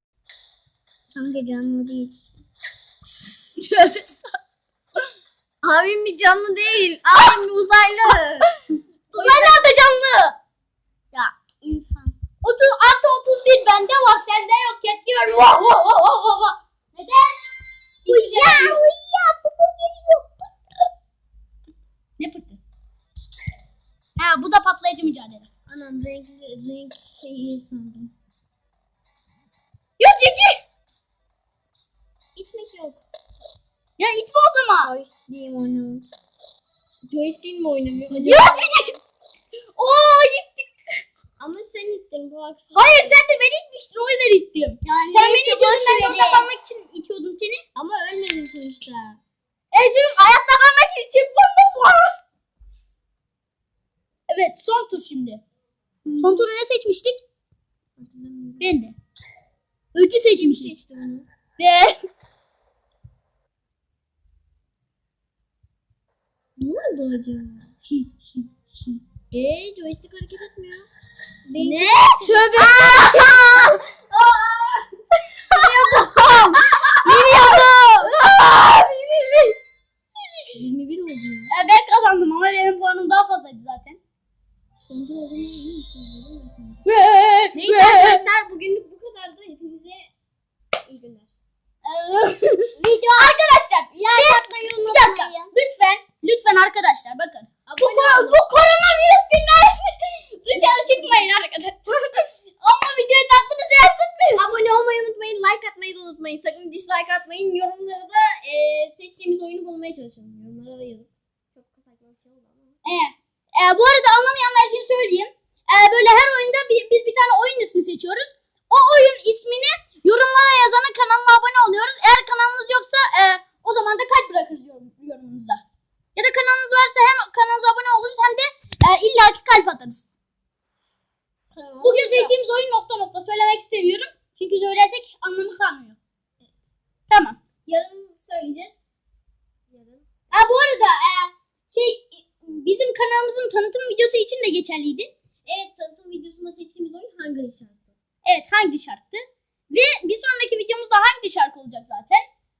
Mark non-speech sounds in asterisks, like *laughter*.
Sanki canlı değil. Tövbe. Abim bir canlı değil. Abim bir uzaylı. Uzaylılar da canlı. İnsan. 30 artı 31 bende var sende yok yetiyor. Vah vah vah vah vah. Neden? Hiçbir şey yok. Ne pırtı? Ha bu da patlayıcı mücadele. Anam renk, renk şeyi sandım. Ya çekil. İtmek yok. Ya itme o zaman. Joystick'im oynuyor. Joystick mi oynamıyor? Ya çekil. Oo gittik. Ama sen ittin bu haksız. Hayır sen de beni itmiştin o yüzden ittim. Yani Sen beni itiyordun ben de orada kalmak için itiyordum seni. Ama ölmedin sonuçta. Ecim hayatta kalmak için bomba var. Evet son tur şimdi. Son turu ne seçmiştik? Hatırlamıyorum. Ben de. Öcü Kim seçmişiz. seçti bunu? Ve Ne oldu acaba? Eee joystick hareket etmiyor. ne? Tövbe. Biliyordum. Biliyordum. 21 oldu ya. Ben kazandım ama benim puanım daha fazlaydı Neyse arkadaşlar bugünlük bu kadardı. Hepinize iyi günler. *laughs* Video Arkadaşlar like atmayı unutmayın. lütfen lütfen arkadaşlar bakın. Bu, ko- bu koronavirüs günlerinde *laughs* dışarı çıkmayın arkadaşlar. *laughs* Ama videoyu taktınız ya sus bir. Abone olmayı unutmayın. Like atmayı da unutmayın. Sakın dislike atmayın. Yorumlara da eee, seçtiğimiz oyunu bulmaya çalışın. Yorumlara da yazın. Çok kısa bir şey oldu ama. Evet. E, bu arada anlamayanlar için söyleyeyim. E, böyle her oyunda bi- biz bir tane oyun ismi seçiyoruz. O oyun ismini yorumlara yazanın kanalına abone oluyoruz. Eğer kanalınız yoksa e, o zaman da kalp bırakırız yorum, yorumunuza. Ya da kanalınız varsa hem kanalımıza abone oluruz hem de e, illaki kalp atarız. Bugün seçtiğimiz oyun nokta nokta söylemek istemiyorum. Çünkü söylersek anlamı kalmıyor. Tamam. Yarın söyleyeceğiz. Yarın. Ha, bu arada e, şey bizim kanalımızın tanıtım videosu için de geçerliydi. Evet tanıtım videosunda seçtiğimiz oyun Hungry şarkı. Evet hangi şarttı? Ve bir sonraki videomuzda hangi şarkı olacak zaten?